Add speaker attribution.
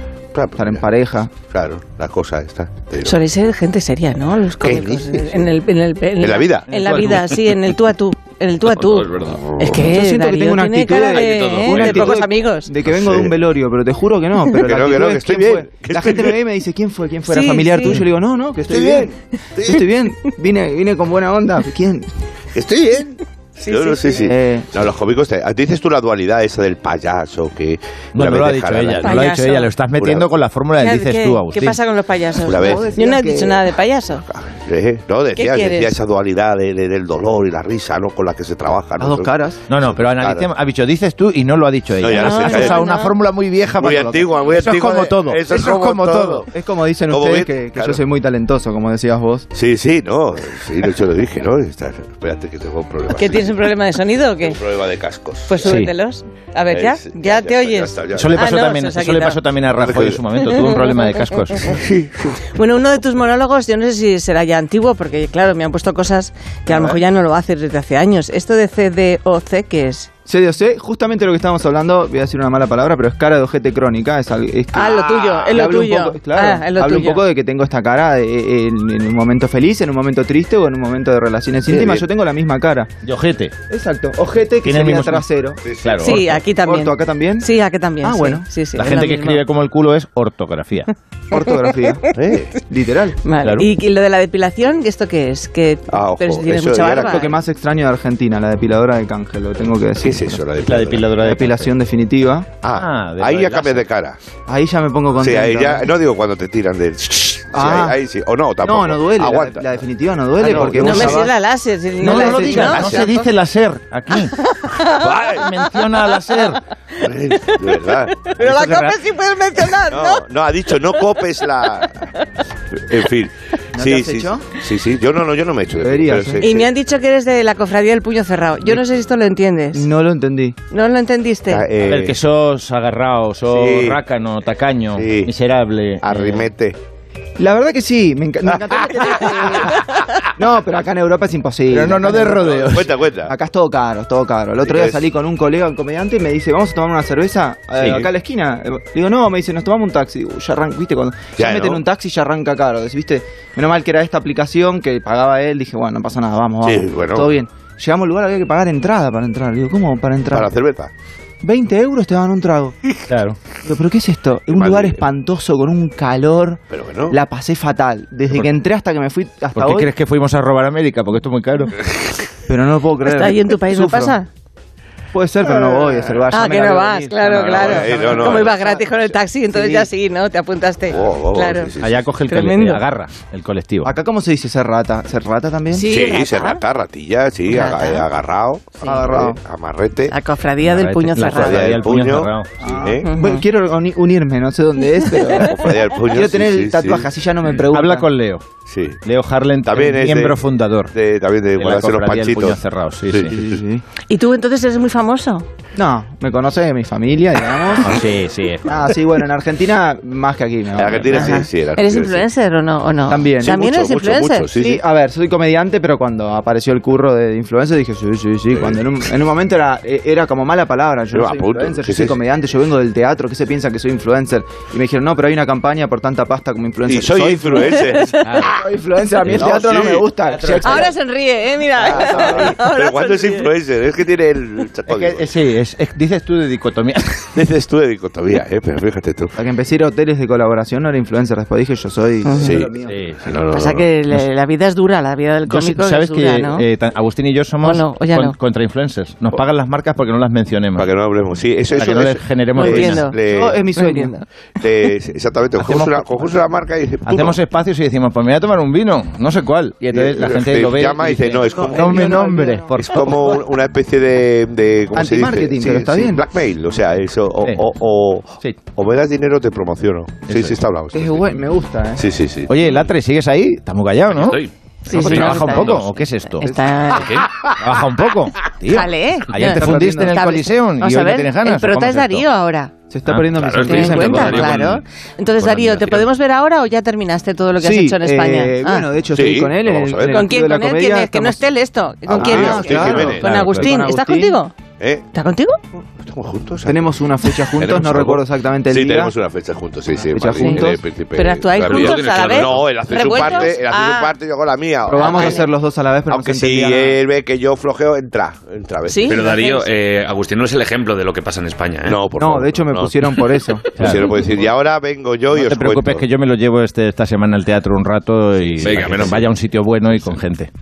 Speaker 1: Claro,
Speaker 2: Estar en
Speaker 1: ya.
Speaker 2: pareja.
Speaker 1: Claro, la cosa está. te digo.
Speaker 3: Suele ser gente seria, ¿no? Los
Speaker 1: ¿Qué
Speaker 3: cómicos.
Speaker 1: dices?
Speaker 3: En, el, en, el-
Speaker 1: ¿En la vida?
Speaker 3: En la vida, sí, en el tú a tú. En el tú a tú.
Speaker 4: Es verdad.
Speaker 3: Es que
Speaker 2: Yo siento que
Speaker 3: Darío
Speaker 2: tengo una
Speaker 3: tiene
Speaker 2: actitud
Speaker 3: cara
Speaker 2: de-
Speaker 3: de,
Speaker 4: de todo.
Speaker 3: ¿eh?
Speaker 2: Una
Speaker 3: de
Speaker 2: actitud
Speaker 3: pocos
Speaker 2: de-
Speaker 3: amigos.
Speaker 2: De que vengo
Speaker 1: Sí.
Speaker 2: de un velorio, pero te juro que no. Pero
Speaker 1: Que
Speaker 2: la
Speaker 1: no, que no, que
Speaker 2: actitud es,
Speaker 1: estoy
Speaker 2: ¿quién
Speaker 1: bien,
Speaker 2: fue?
Speaker 1: que
Speaker 2: La
Speaker 1: estoy
Speaker 2: gente me ve y me dice, ¿quién fue? ¿Quién fue? ¿Era
Speaker 3: Sí,
Speaker 2: familiar
Speaker 3: sí.
Speaker 2: tuyo? Le digo, no, no, que estoy,
Speaker 1: Estoy
Speaker 2: bien. Estoy bien. Vine, vine con buena onda. ¿Quién?
Speaker 1: Estoy bien. no, no, sí, sí.
Speaker 2: Eh,
Speaker 1: No, los cómicos te... Dices tú la dualidad esa del payaso que...
Speaker 5: No,
Speaker 1: una
Speaker 5: no
Speaker 1: vez
Speaker 5: lo ha dicho
Speaker 1: dejará
Speaker 5: ella,
Speaker 1: la-
Speaker 5: no lo ha dicho
Speaker 3: Payaso.
Speaker 5: ella, lo estás metiendo
Speaker 1: Jurado.
Speaker 5: con la fórmula del
Speaker 3: ¿Qué,
Speaker 5: dices tú, Agustín.
Speaker 3: ¿Qué pasa con los payasos?
Speaker 1: Una vez.
Speaker 3: Yo no he
Speaker 2: Que-
Speaker 3: dicho nada de payaso.
Speaker 1: ¿Eh? No, decía,
Speaker 3: quieres?
Speaker 1: decía esa dualidad de- de- del dolor y la risa, ¿no? Con la que se trabaja.
Speaker 2: las
Speaker 1: ¿no?
Speaker 2: dos caras.
Speaker 5: No, no, pero analicemos. Ha dicho, dices tú y no lo ha dicho ella.
Speaker 1: ya
Speaker 3: lo sé,
Speaker 5: Eso
Speaker 3: ya
Speaker 5: es
Speaker 3: lo sé.
Speaker 5: una fórmula muy vieja.
Speaker 1: Muy
Speaker 5: para colocar.
Speaker 1: antigua, muy
Speaker 5: Eso
Speaker 1: antigua
Speaker 5: es como
Speaker 1: de-
Speaker 5: todo. Eso, es como todo.
Speaker 2: Es como dicen
Speaker 1: Como
Speaker 2: ustedes
Speaker 1: ven,
Speaker 2: Eh, que, que
Speaker 1: claro.
Speaker 2: yo soy muy talentoso, como decías vos.
Speaker 1: Sí, sí, no. Sí, no, yo lo dije, ¿no? Está- Espérate que tengo un problema.
Speaker 3: ¿Que tienes un problema de sonido o qué?
Speaker 1: Un problema de cascos. Eh,
Speaker 3: Pues
Speaker 5: Sí.
Speaker 3: súbetelos. A ver, ¿ya?
Speaker 1: Sí,
Speaker 3: ¿Ya te
Speaker 1: está,
Speaker 3: oyes?
Speaker 1: ya está, ya
Speaker 5: Eso le
Speaker 3: Ah,
Speaker 5: pasó,
Speaker 3: no,
Speaker 5: también,
Speaker 3: se os ha
Speaker 5: eso le
Speaker 3: quitado.
Speaker 5: pasó también a Rajoy en su momento. Tuvo un problema de cascos.
Speaker 3: Bueno, uno de tus monólogos, yo no sé si será ya antiguo, porque claro, me han puesto cosas que a lo mejor ya no lo haces desde hace años. Esto de CDOC, ¿qué es?
Speaker 2: CDOC, justamente lo que estábamos hablando, voy a decir una mala palabra, pero es cara de ojete crónica. Es, al- es que-
Speaker 3: Ah, lo tuyo, es
Speaker 2: que
Speaker 3: lo
Speaker 2: hablo un
Speaker 3: tuyo.
Speaker 2: poco- claro,
Speaker 3: Ah, es lo
Speaker 2: hablo
Speaker 3: tuyo.
Speaker 2: un poco de que tengo esta cara de- eh, en, en un momento feliz, en un momento triste o en un momento de relaciones íntimas.
Speaker 1: bien.
Speaker 2: Yo tengo la misma cara.
Speaker 5: Y ojete.
Speaker 2: Exacto. Ojete que
Speaker 5: Tiene el
Speaker 2: sería
Speaker 5: mismo-
Speaker 2: trasero.
Speaker 5: Claro.
Speaker 3: Sí,
Speaker 5: orto.
Speaker 3: aquí también.
Speaker 2: Orto, acá también.
Speaker 3: Sí, aquí también.
Speaker 2: Ah,
Speaker 3: sí.
Speaker 2: bueno.
Speaker 3: Sí, sí,
Speaker 5: La
Speaker 3: es
Speaker 5: gente
Speaker 3: lo
Speaker 5: que
Speaker 3: mismo.
Speaker 5: escribe como el culo es ortografía.
Speaker 2: Ortografía.
Speaker 1: Eh,
Speaker 2: Literal.
Speaker 3: Vale.
Speaker 5: Claro.
Speaker 3: ¿Y y lo de la depilación, esto qué es? Que
Speaker 1: Ah, ojo,
Speaker 3: pero si tienes
Speaker 1: eso
Speaker 3: mucha
Speaker 1: ya era
Speaker 3: barba.
Speaker 2: Lo que más extraño de Argentina, la depiladora de Cángel, lo tengo que
Speaker 1: ¿Qué
Speaker 2: decir.
Speaker 1: es eso, la
Speaker 5: La
Speaker 1: depiladora?
Speaker 5: depiladora de
Speaker 2: Depilación definitiva.
Speaker 1: Ah,
Speaker 5: Ah, de
Speaker 1: ahí
Speaker 5: lo
Speaker 1: ya
Speaker 5: del láser.
Speaker 1: cambias de cara.
Speaker 2: Ahí ya me pongo contento.
Speaker 1: Sí, ahí ya,
Speaker 2: ¿eh?
Speaker 1: no digo cuando te tiran del... Sí,
Speaker 2: Ah.
Speaker 1: ahí, ahí sí. O no, tampoco.
Speaker 2: No, no duele. la-
Speaker 1: Aguanta.
Speaker 2: La, definitiva no duele
Speaker 1: Ah, no,
Speaker 2: porque
Speaker 1: no
Speaker 3: No
Speaker 2: vos
Speaker 3: me
Speaker 1: Usaba-
Speaker 3: sé la láser. si
Speaker 5: No, no
Speaker 3: la
Speaker 5: lo
Speaker 3: sé,
Speaker 5: digas, Ah, no se dice la SER aquí.
Speaker 1: Ay,
Speaker 5: Menciona la SER.
Speaker 1: eh, de verdad.
Speaker 3: Pero la
Speaker 5: Eso es
Speaker 3: copa sí puedes mencionar, ¿no?
Speaker 1: No, no, ha dicho, no copes la... En fin.
Speaker 2: ¿No
Speaker 1: sí,
Speaker 2: te has
Speaker 1: sí,
Speaker 2: hecho?
Speaker 1: sí, sí. Yo no, no, yo no me he hecho.
Speaker 2: Deberías,
Speaker 1: pero
Speaker 2: ¿eh?
Speaker 1: sí,
Speaker 3: Y me
Speaker 1: sí.
Speaker 3: han dicho que eres de la cofradía del puño cerrado. Yo no sé si esto lo entiendes.
Speaker 2: No lo entendí.
Speaker 3: ¿No lo entendiste?
Speaker 1: Ah, eh,
Speaker 5: A ver, que sos agarrado, sos
Speaker 1: Sí.
Speaker 5: rácano, tacaño,
Speaker 1: Sí.
Speaker 5: miserable. eh,
Speaker 1: Arrimete.
Speaker 2: La verdad que sí, me, enca- me encantaría tener- No, pero acá en Europa es imposible.
Speaker 5: Pero no, no
Speaker 2: Acá en
Speaker 5: de
Speaker 2: Europa-
Speaker 5: rodeos.
Speaker 1: Cuenta, cuenta.
Speaker 2: Acá es todo caro, es todo caro. El otro día
Speaker 1: Entonces-
Speaker 2: salí con un colega, un comediante, y me dice, vamos a tomar una cerveza eh,
Speaker 5: Sí.
Speaker 2: acá a la esquina. Eh, Digo, no, me dice, nos tomamos un taxi. Uy, ya arranca, viste, cuando ya,
Speaker 1: Ya,
Speaker 2: meten
Speaker 1: ¿no?
Speaker 2: un taxi ya arranca caro. Decís, viste, menos mal que era esta aplicación que pagaba él. Dije, bueno, no pasa nada, vamos,
Speaker 1: Sí,
Speaker 2: vamos.
Speaker 1: bueno.
Speaker 2: Todo bien. Llegamos al lugar, había que pagar entrada para entrar. Digo, ¿cómo para entrar?
Speaker 1: Para cerveza.
Speaker 2: 20 euros te daban un trago.
Speaker 5: Claro.
Speaker 2: Digo, ¿Pero qué es esto? Un
Speaker 1: Madre.
Speaker 2: lugar espantoso con un calor.
Speaker 1: Pero bueno.
Speaker 2: La pasé fatal. Desde que entré hasta que me fui hasta
Speaker 5: ¿Por qué
Speaker 2: hoy.
Speaker 5: crees que fuimos a robar América? Porque esto es muy caro.
Speaker 2: Pero no lo puedo creer.
Speaker 3: ¿Está ahí en tu país no
Speaker 2: Sufro.
Speaker 3: pasa?
Speaker 2: Puede ser, pero no voy a ese lugar. ya
Speaker 3: Ah,
Speaker 2: me
Speaker 3: que
Speaker 2: la
Speaker 3: no
Speaker 2: veo
Speaker 3: vas,
Speaker 2: venir.
Speaker 3: claro,
Speaker 2: No, no,
Speaker 3: claro.
Speaker 1: no, eh, no, no,
Speaker 3: Como
Speaker 1: no.
Speaker 3: ibas gratis con el taxi, entonces
Speaker 2: Sí.
Speaker 3: ya sí, ¿no? Te apuntaste.
Speaker 1: Oh, oh,
Speaker 3: claro.
Speaker 1: sí, sí, sí.
Speaker 5: Allá coge el
Speaker 3: Tremendo.
Speaker 5: colectivo, agarra el colectivo.
Speaker 2: Acá, ¿cómo se dice serrata? ¿Serrata también?
Speaker 3: Sí.
Speaker 1: Sí,
Speaker 3: rata.
Speaker 1: se rata, ratilla, sí,
Speaker 3: Rata.
Speaker 1: aga- eh, agarrado,
Speaker 2: Agarrado.
Speaker 1: eh, amarrete,
Speaker 3: La cofradía del
Speaker 5: Agarrate.
Speaker 3: puño
Speaker 5: La
Speaker 3: cerrado. Ah.
Speaker 5: cofradía.
Speaker 1: cofradía del
Speaker 5: el puño
Speaker 1: puño,
Speaker 5: cerrado.
Speaker 1: sí, eh,
Speaker 2: Bueno, quiero uni- unirme, no sé dónde es, pero.
Speaker 1: cofradía del puño,
Speaker 2: quiero
Speaker 1: sí,
Speaker 2: tener
Speaker 1: sí,
Speaker 2: el tatuaje,
Speaker 1: sí.
Speaker 2: así ya no me preguntan.
Speaker 5: Habla con Leo.
Speaker 1: sí.
Speaker 5: Leo Harlan,
Speaker 1: También
Speaker 5: el
Speaker 1: es de-
Speaker 5: miembro fundador.
Speaker 1: De- también de
Speaker 5: de la
Speaker 1: guardarse los
Speaker 5: cofradía del puño
Speaker 1: panchitos.
Speaker 5: cerrado, sí,
Speaker 1: Sí,
Speaker 5: sí.
Speaker 2: Sí, sí, sí.
Speaker 3: ¿Y tú entonces eres muy famoso?
Speaker 2: No, me conoce de mi familia, digamos.
Speaker 5: sí, sí.
Speaker 2: Ah, sí, bueno, en Argentina más que aquí. ¿no?
Speaker 1: En Argentina sí,
Speaker 3: Ajá.
Speaker 1: sí. en
Speaker 3: ¿Eres
Speaker 1: Argentina sí.
Speaker 3: influencer o no? O no?
Speaker 2: También. Sí,
Speaker 3: ¿También
Speaker 1: mucho,
Speaker 3: eres
Speaker 1: mucho,
Speaker 3: influencer?
Speaker 1: mucho, sí.
Speaker 2: Sí, a ver, soy comediante, pero cuando apareció el curro de influencer dije, sí, sí, sí. Cuando en un, en un momento era, eh, era como mala palabra. Yo
Speaker 1: Pero
Speaker 2: no
Speaker 1: a
Speaker 2: soy
Speaker 1: punto,
Speaker 2: influencer,
Speaker 1: sí,
Speaker 2: yo soy
Speaker 1: sí.
Speaker 2: comediante, yo vengo del teatro, ¿qué se piensa que soy influencer? Y me dijeron, no, pero hay una campaña por tanta pasta como influencer. Ah.
Speaker 1: Y soy, influencer. Ah,
Speaker 2: soy influencer, a mí el
Speaker 1: No,
Speaker 2: teatro no
Speaker 1: sí.
Speaker 2: me gusta.
Speaker 3: Ahora sonríe, ¿eh?
Speaker 1: Ah,
Speaker 3: Mira.
Speaker 1: Pero cuando es influencer, es que tiene el
Speaker 5: Es que,
Speaker 1: código.
Speaker 5: eh, sí, es- es- dices tú de dicotomía.
Speaker 1: Dices tú de dicotomía, ¿eh? Pero fíjate tú.
Speaker 2: Para que empecé a ir a hoteles de colaboración no era influencer, después dije, yo soy...
Speaker 1: Sí.
Speaker 5: Sí, sí.
Speaker 1: No, no,
Speaker 3: Pasa
Speaker 1: no.
Speaker 3: que la, la vida es dura, la vida del
Speaker 5: Yo sé-
Speaker 3: cómico
Speaker 5: sabes
Speaker 3: es
Speaker 5: que
Speaker 3: dura, ¿no?
Speaker 5: eh, tan- Agustín y yo somos
Speaker 3: O no, o ya no.
Speaker 5: contra influencers. Nos pagan las marcas porque no las mencionemos.
Speaker 1: Para que no hablemos. Sí, eso,
Speaker 5: Para
Speaker 1: eso,
Speaker 5: que no
Speaker 1: eso-
Speaker 5: les generemos
Speaker 3: No
Speaker 1: le-
Speaker 3: entiendo.
Speaker 1: le-
Speaker 2: Yo- es mi
Speaker 3: No
Speaker 2: sueño.
Speaker 3: entiendo.
Speaker 1: le- exactamente. Cogemos
Speaker 5: Hacemos-
Speaker 1: una, cogemos una marca y dices, "Puto".
Speaker 5: Hacemos espacios y decimos, pues me voy a tomar un vino, no sé cuál. Y entonces la
Speaker 1: Y
Speaker 5: gente
Speaker 1: te
Speaker 5: lo ve.
Speaker 1: llama y dice, no, es como-
Speaker 5: No me
Speaker 2: No, no,
Speaker 5: nombres,
Speaker 2: no.
Speaker 5: por
Speaker 1: Es como un- una especie de, de ¿cómo se dice?
Speaker 2: Antimarketing, pero está bien.
Speaker 1: Blackmail, o sea, eso, o,
Speaker 5: Sí.
Speaker 1: o, o,
Speaker 5: Sí.
Speaker 1: o me das dinero o te promociono. Sí,
Speaker 5: Eso
Speaker 1: sí,
Speaker 5: es.
Speaker 1: está hablado.
Speaker 2: Es bueno, me gusta, ¿eh?
Speaker 1: Sí, sí, sí.
Speaker 5: Oye, Latre, ¿sigues ahí? Estamos callados, ¿no?
Speaker 4: Estoy.
Speaker 3: Sí,
Speaker 5: No, pues
Speaker 3: sí,
Speaker 5: trabaja
Speaker 3: está
Speaker 5: un poco,
Speaker 3: bien.
Speaker 5: ¿o qué es esto?
Speaker 3: Está...
Speaker 4: ¿Qué?
Speaker 5: Trabaja un poco, tío.
Speaker 3: Jale. eh.
Speaker 5: Ayer te
Speaker 2: Está
Speaker 5: fundiste en el
Speaker 2: perdiendo.
Speaker 5: Coliseum y
Speaker 3: Vamos a
Speaker 5: hoy no
Speaker 3: ver,
Speaker 5: tienes ganas.
Speaker 3: El prota
Speaker 5: ¿o
Speaker 3: es
Speaker 5: cómo esto?
Speaker 3: Darío ahora.
Speaker 2: Se está
Speaker 5: Ah,
Speaker 2: perdiendo mi
Speaker 4: claro,
Speaker 2: sueño.
Speaker 4: estoy
Speaker 3: Ten en
Speaker 4: diciendo
Speaker 3: cuenta,
Speaker 4: Darío con-
Speaker 3: claro. Entonces,
Speaker 4: con
Speaker 3: Darío, ¿te
Speaker 4: admiración.
Speaker 3: podemos ver ahora o ya terminaste todo lo que has
Speaker 2: Sí,
Speaker 3: hecho en España?
Speaker 2: eh,
Speaker 3: Ah.
Speaker 2: Bueno, de hecho,
Speaker 1: Sí,
Speaker 2: estoy con él.
Speaker 1: lo
Speaker 2: en
Speaker 1: vamos
Speaker 2: el-
Speaker 1: a ver.
Speaker 2: en el
Speaker 3: ¿Con
Speaker 2: Club
Speaker 3: quién?
Speaker 2: de la
Speaker 3: ¿Con él?
Speaker 2: Comedia
Speaker 3: ¿Quién es? Que no
Speaker 2: estamos-
Speaker 3: esté el esto. ¿Con
Speaker 1: Ah,
Speaker 3: quién?
Speaker 1: claro,
Speaker 3: es?
Speaker 1: Agustín Jiménez.
Speaker 3: Con
Speaker 5: Claro,
Speaker 3: Agustín.
Speaker 2: claro.
Speaker 3: ¿Estás
Speaker 2: Con Agustín.
Speaker 3: contigo?
Speaker 1: ¿Eh?
Speaker 3: ¿Está contigo?
Speaker 1: ¿Estamos juntos?
Speaker 2: Tenemos una fecha juntos,
Speaker 1: Tenemos
Speaker 2: no
Speaker 1: algo.
Speaker 2: recuerdo exactamente el
Speaker 1: Sí,
Speaker 2: día.
Speaker 1: tenemos una fecha juntos, sí, sí. en
Speaker 2: fecha
Speaker 1: Madrid,
Speaker 2: juntos.
Speaker 1: en el Príncipe
Speaker 3: Pero actuáis
Speaker 1: Gabriel.
Speaker 3: juntos a la vez.
Speaker 1: No, él hace su
Speaker 3: ¿Revueltos?
Speaker 1: parte, él hace
Speaker 3: Ah.
Speaker 1: su parte y yo con la mía.
Speaker 2: Probamos
Speaker 1: Aunque-
Speaker 2: a hacer los dos a la vez, pero
Speaker 1: Aunque
Speaker 2: no se
Speaker 1: si
Speaker 2: entendía nada.
Speaker 1: él ve que yo flojeo, entra. entra a veces.
Speaker 3: Sí.
Speaker 4: pues, Pero Darío,
Speaker 3: gracias.
Speaker 4: eh, Agustín no es el ejemplo de lo que pasa en España, ¿eh?
Speaker 1: No, por
Speaker 2: No,
Speaker 1: favor,
Speaker 2: de hecho me
Speaker 1: no.
Speaker 2: pusieron por eso.
Speaker 5: Claro.
Speaker 1: Pusieron por decir, y ahora vengo yo y
Speaker 5: No
Speaker 1: os
Speaker 5: te preocupes
Speaker 1: cuento.
Speaker 5: que yo me lo llevo este, esta semana al teatro un rato y
Speaker 4: Venga,
Speaker 5: para que
Speaker 4: menos mal.
Speaker 5: vaya a un sitio bueno y con gente.